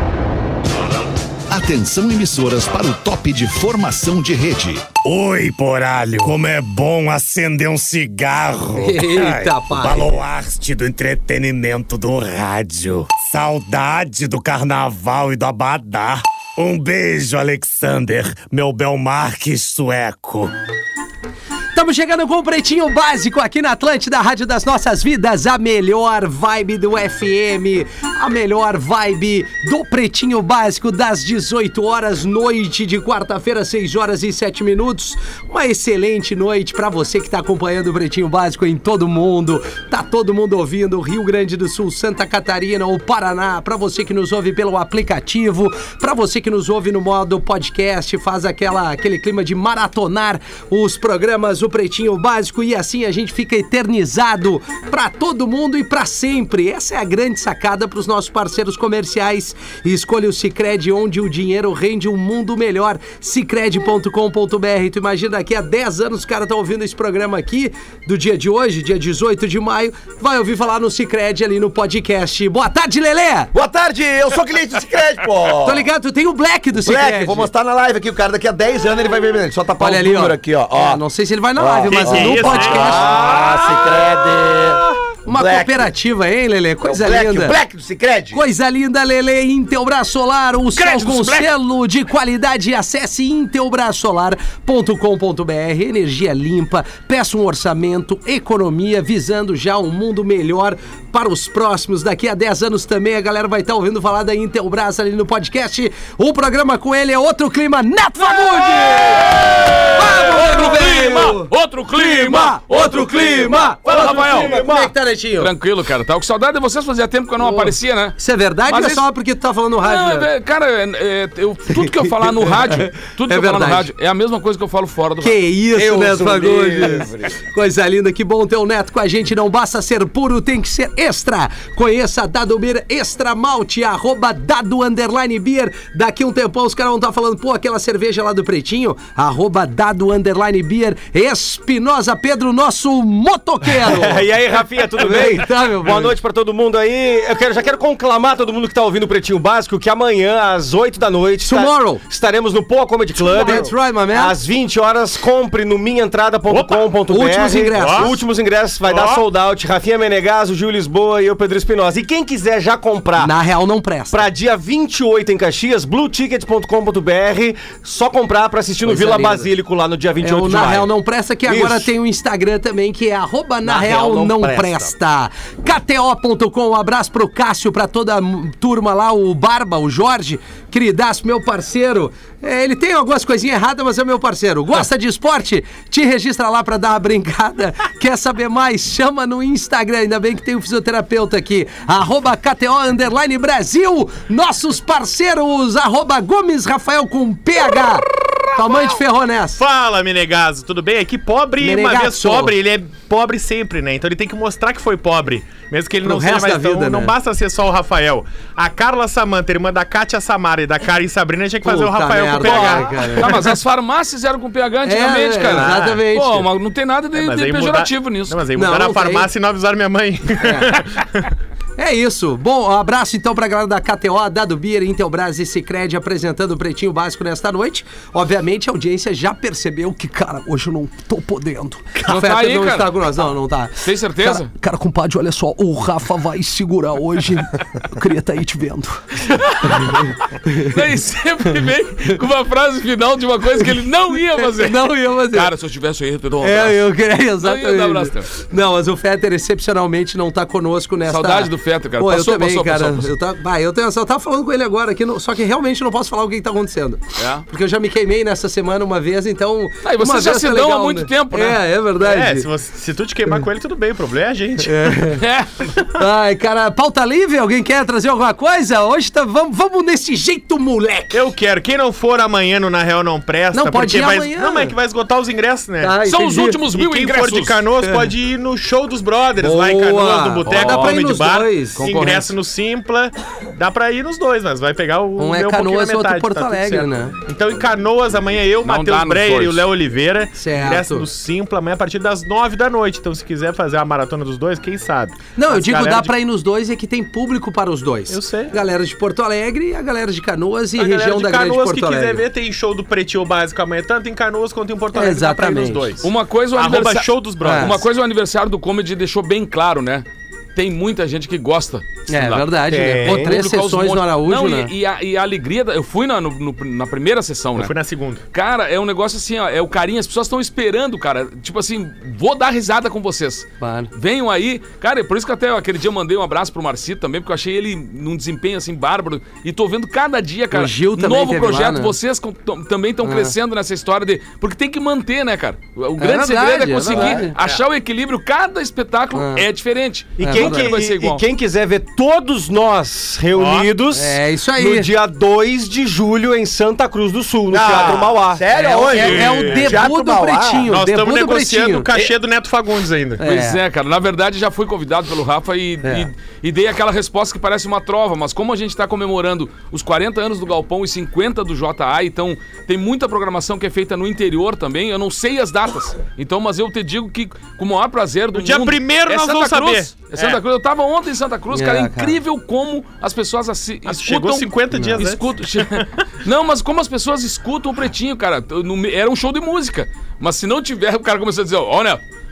Atenção emissoras para o top de formação de rede. Oi, poralho, como é bom acender um cigarro. Eita, pai. Baluarte do entretenimento do rádio. Saudade do carnaval e do abadá. Um beijo, Alexander, meu Belmarque sueco. Estamos chegando com o Pretinho Básico aqui na Atlântida, Rádio das Nossas Vidas, a melhor vibe do FM, a melhor vibe do Pretinho Básico das 18 horas, noite de quarta-feira, 6 horas e 7 minutos. Uma excelente noite para você que está acompanhando o Pretinho Básico em todo o mundo. Tá todo mundo ouvindo, Rio Grande do Sul, Santa Catarina ou Paraná, para você que nos ouve pelo aplicativo, para você que nos ouve no modo podcast, faz aquela aquele clima de maratonar os programas o Pretinho Básico e assim a gente fica eternizado para todo mundo e para sempre. Essa é a grande sacada para os nossos parceiros comerciais. Escolha o Sicredi onde o dinheiro rende um mundo melhor. Sicredi.com.br. Tu imagina daqui a 10 anos o cara tá ouvindo esse programa aqui do dia de hoje, dia 18 de maio, vai ouvir falar no Sicredi ali no podcast. Boa tarde, Lelê. Boa tarde, eu sou cliente do Cicred, pô. Tô ligado, tu tem o Black do Sicredi. Black, vou mostrar na live aqui, o cara daqui a 10 anos ele vai ver, ele só tapar Olha o ali, número ó. aqui, ó. ó. É, não sei se ele vai na live, Que mas que no isso, podcast. Ah, Cicred. Uma Black. cooperativa, hein, Lelê? Coisa Black, linda. O Black do Cicred. Coisa linda, Lele, Intelbras Solar, o céu Créditos com Black. selo de qualidade. Acesse intelbrasolar.com.br, energia limpa, peça um orçamento, economia, visando já um mundo melhor para os próximos. Daqui a 10 anos também a galera vai estar ouvindo falar da Intelbras ali no podcast. O programa com ele é Outro Clima, Neto Fagundes! Vamos, Nego Velho! Outro clima! Outro Clima! Fala, Rafael! Como é que tá, Netinho? Tranquilo, cara. Tava com saudade de vocês, fazia tempo que eu não aparecia, né? Isso é verdade Mas ou é isso- só porque tu tá falando no rádio? Não, né? é, cara, é, é, eu- tudo que eu falar no rádio, tudo que É eu falar no verdade. rádio é a mesma coisa que eu falo fora do Que rádio. isso, Deus Neto o Fagundes. Coisa linda, que bom ter o Neto com a gente. Não basta ser puro, tem que ser extra. Conheça a Dadomir Extra Malte, arroba dado underline beer. Daqui um tempão os caras vão estar falando, pô, aquela cerveja lá do Pretinho, arroba dado underline beer. Espinosa Pedro, nosso motoqueiro. E aí, Rafinha, tudo bem? Tá, meu Boa bem. noite pra todo mundo aí. Eu quero, já quero conclamar todo mundo que tá ouvindo o Pretinho Básico que amanhã, às 8 da noite, esta- Tomorrow. estaremos no Poa Comedy Club. That's right, my man. Às 20 horas, compre no minhaentrada.com.br. Últimos ingressos. Ó. Últimos ingressos, vai dar sold out. Rafinha Menegas, o Gil Lisboa e eu, Pedro Espinosa. E quem quiser já comprar. Na real, não presta. Pra dia 28 em Caxias, blueticket.com.br. Só comprar pra assistir no Coisa Vila linda. Basílico lá no dia É 28 o de Na maio. Real Não Presta, que agora Isso. tem o Instagram também, que é arroba Na, Real, Não Presta. KTO.com, um abraço pro Cássio, pra toda a m- turma lá, o Barba, o Jorge, queridaço, meu parceiro. É, ele tem algumas coisinhas erradas, mas é meu parceiro. Gosta de esporte? Te registra lá pra dar uma brincada. Quer saber mais? Chama no Instagram, ainda bem que tem o fisioterapeuta aqui. Arroba KTO Underline Brasil, nossos parceiros, arroba Gomes Rafael com PH. Tamanho de ferro nessa. Fala, Menegaso, tudo bem? É que pobre, Menegaso. uma vez pobre, ele é pobre sempre, né? Então ele tem que mostrar que foi pobre. Mesmo que ele Pro não seja resto mais da tão, vida, Não né? basta ser só o Rafael. A Carla Samanta, irmã da Kátia Samara e da Karen Sabrina, tinha que fazer o Puta Rafael com o merda, PH. cara. Tá, mas as farmácias eram com PH antigamente, É, cara. exatamente. É, Pô, mas não tem nada de, Mas de aí muda- pejorativo nisso. Não, mas aí Não, mudaram não a farmácia e não avisaram minha mãe. É isso. Bom, um abraço então pra galera da KTO, Dado Beer, Intelbras e Cicred apresentando o Pretinho Básico nesta noite. Obviamente a audiência já percebeu que, cara, hoje eu não tô podendo. Não Feta tá aí, não cara. está com nós, não, não tá. Tem certeza? Cara, cara, compadre, olha só, o Rafa vai segurar hoje. Eu queria estar aí te vendo. Ele sempre vem com uma frase final de uma coisa que ele não ia fazer. Não ia fazer. Cara, se eu tivesse aí, eu te dou um abraço. É, eu queria Não, eu exatamente. dava Não, mas o Fetter excepcionalmente não tá conosco nessa. Saudade do Fetter, cara. Pô, Passou, eu também, passou, cara. passou, passou. Eu, tá... bah, eu, tenho... eu tava falando com ele agora aqui, no- só que realmente não posso falar o que, que tá acontecendo. É? Porque eu já me queimei nessa semana uma vez, então. Ah, e vocês uma já vez se tá dão há muito tempo, né? É, é é, verdade. se, você- se tu te queimar com ele, tudo bem, o problema é a gente. É. Ai, cara, pauta livre? Alguém quer trazer alguma coisa? Hoje tá... vamos, vamos nesse jeito, moleque. Eu quero, quem não for amanhã no Na Real Não Presta, Não, pode ir vai, amanhã. Não, mas é que vai esgotar os ingressos, né? Tá, São os entendi. últimos E mil quem ingressos. for de Canoas pode ir no show dos brothers lá em Canoas, Boa. no Boteco Dá pra ir Comedy nos Bar. dois, dois. Com- Concorrência. Ingresso no Simpla. Dá pra ir nos dois, mas vai pegar o Um é meu pouquinho Canoas, na metade, tá outro Porto tudo Alegre, certo. né? Então em Canoas amanhã eu, Não dá Matheus nos Breyer dois. e o Léo Oliveira. Certo. Ingresso no Simpla amanhã a partir das nove da noite. Então se quiser fazer a maratona dos dois, quem sabe? Não, eu Mas digo, galera dá de- pra ir nos dois e que tem público para os dois. Eu sei. Galera de Porto Alegre e a galera de Canoas e A galera região de da Grande Canoas Porto que Alegre. quiser ver, tem show do Pretinho Básico amanhã, tanto em Canoas quanto em Porto Alegre. dá pra ir nos Exatamente. tá dois. Uma coisa o Arroba aniversa- show dos brothers. É. Uma coisa o aniversário do comedy deixou bem claro, né? Tem muita gente que gosta. de É stand-up. verdade, né? Tem. Pô, três Público aos sessões montes. no Araújo, Não, e- né? E, a, e a alegria. da- Eu fui na, no- no- na primeira sessão, né? Eu fui na segunda. Cara, é um negócio assim, ó, é o carinho, as pessoas estão esperando, cara. Tipo assim, vou dar risada com vocês. Claro. Venham aí. Cara, é por isso que até aquele dia eu mandei um abraço pro Marci também, porque eu achei ele num desempenho assim bárbaro. E tô vendo cada dia, cara. O Gil também novo teve projeto, lá, né? vocês com- tom- também estão crescendo nessa história de. Porque tem que manter, né, cara? O verdade, grande segredo é é conseguir verdade. achar o equilíbrio. Cada espetáculo é, diferente. E, É, quem, nunca que- vai ser e- igual. e quem quiser ver todos nós reunidos É isso aí. no dia 2 de julho em Santa Cruz do Sul, no Ah, Teatro Mauá. Sério? É, Aonde? é- é o debut Teatro do Mauá? Pretinho. Nós debut estamos do negociando Pretinho. o cachê do Neto Fagundes ainda. Pois é. cara. Na verdade, já fui convidado pelo Rafa e, É. e, e dei aquela resposta que parece uma trova, mas como a gente tá comemorando os 40 anos do Galpão e 50 do JA, então tem muita programação que é feita no interior também. Eu não sei as datas. Então, mas eu te digo que com o maior prazer do No dia mundo. primeiro nós Cruz. vamos saber. É Santa É. Cruz. Eu tava ontem em Santa Cruz, É, cara. É cara. incrível como as pessoas assim Ah, chegou 50 dias antes. escutam, Não, mas como as pessoas escutam o Pretinho, cara. eu não me- Era um show de música. Mas se não tiver, o cara começou a dizer, olha,